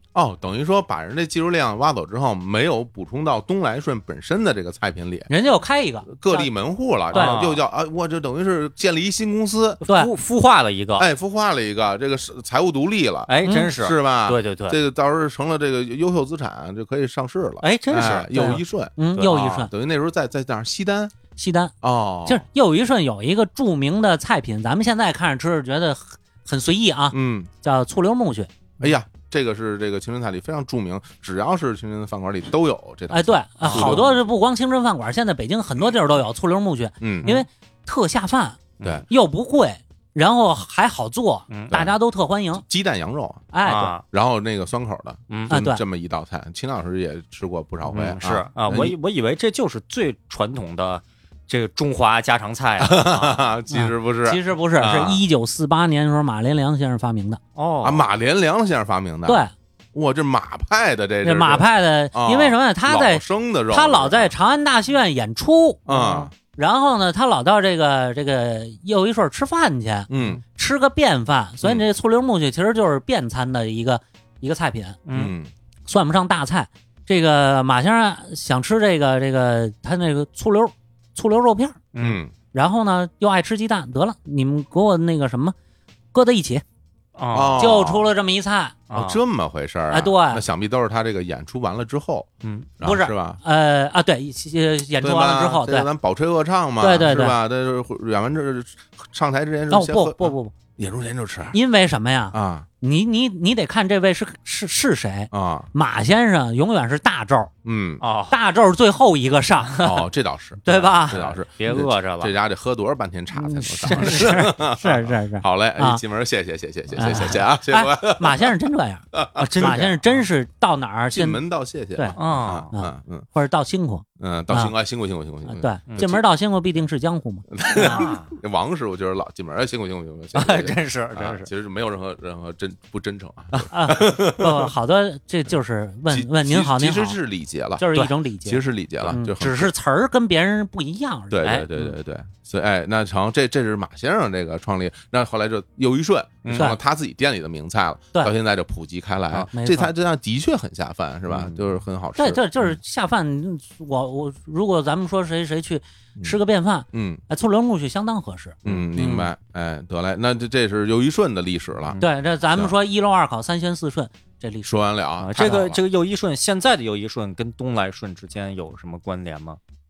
哦，等于说把人这技术量挖走之后，没有补充到东来顺本身的这个菜品里，人家又开一个各立门户了，啊对然后又叫啊，我这等于是建立一新公司，对孵孵化了一个，哎，孵化了一个，这个是财务独立了，哎，嗯真是，是吧？对对对，啊这个到时候成了这个优秀资产，就可以上市了。哎，真是，哎对又一顺，嗯，对又一啊顺，等于那时候在在哪儿西单西单哦，就是又一顺有一个著名的菜品，咱们现在看着吃着觉得很很随意啊，嗯，叫醋溜木须。哎呀，这个是这个清真菜里非常著名，只要是清真饭馆里都有这道菜。哎，对，啊、好醋溜多是不光清真饭馆，现在北京很多地儿都有醋溜木须，嗯，因为特下饭，对，又不贵，然后还好做，嗯大家都特欢迎。鸡蛋羊肉，哎，对啊，然后那个酸口的，嗯啊这么对这么一道菜，秦老师也吃过不少回嗯，是啊啊，我以我以为这就是最传统的这个中华家常菜啊 啊啊，其实不是嗯其实不是，啊是一九四八年的时候马连良先生发明的。啊，哦，马连良先生发明的。，对，哇，这马派的啊这那马派的啊，因为什么呢？他在生的肉，他老在长安大戏院演出，啊，然后呢，他老到这个这个又一顺吃饭去，嗯吃个便饭，所以你这醋溜木须其实就是便餐的一个一个菜品，嗯嗯算不上大菜。这个马先生想吃这个这个他那个醋溜醋溜肉片儿，嗯然后呢又爱吃鸡蛋，得了，你们给我那个什么搁在一起，哦就出了这么一菜。哦啊，这么回事儿啊？哎对那想必都是他这个演出完了之后，嗯然后不是是吧？呃啊，对，呃演对出完吧了之后，这对个，咱饱吹饿唱嘛，对对对是吧？这是演完这上台之前哦是先不喝不，不不，演出前就吃因为什么呀？啊你你你得看这位是是是谁。啊，马先生永远是大咒， 嗯，哦，大咒是最后一 个上，哦，这倒是，对吧这倒是，啊别饿着了这，家得喝多少半天茶才能上嗯是是是是 是。好嘞，哎啊进门谢谢谢谢谢谢哎谢谢啊，谢谢哎各位，马先生真这 样，啊真马先生真是到哪儿进进门道谢谢对啊，啊啊，嗯嗯或者到辛苦，嗯，道辛苦哎辛苦辛苦辛苦辛啊苦，对，嗯进门到辛苦必定是江湖 嘛。啊王师傅就是老进门哎辛苦辛苦辛苦辛苦， 哎辛苦真是啊真是其实没有任何任何真不真诚啊，啊，不不，好多这就是其问问您好其您其好实，是礼节了，就是对一种礼其节实，是礼节了，嗯就很只是词儿跟别人不一样嗯而已。对哎对对对对，所以哎，那成这这是马先生这个创立，那后来就又一顺嗯成了他自己店里的名菜了，对到现在就普及开来啊，没这错菜这菜的确很下饭是吧？嗯就是很好吃，对，这就是下饭。嗯我我如果咱们说谁谁去吃个便饭，嗯哎，醋溜木须相当合适。嗯，明白，哎，得嘞，那这这是又一顺的历史了嗯，对，这咱们行说一漏二考三鲜四顺，这历史说完了啊，啊，这个这个个又一顺，现在的又一顺跟东来顺之间有什么关联吗？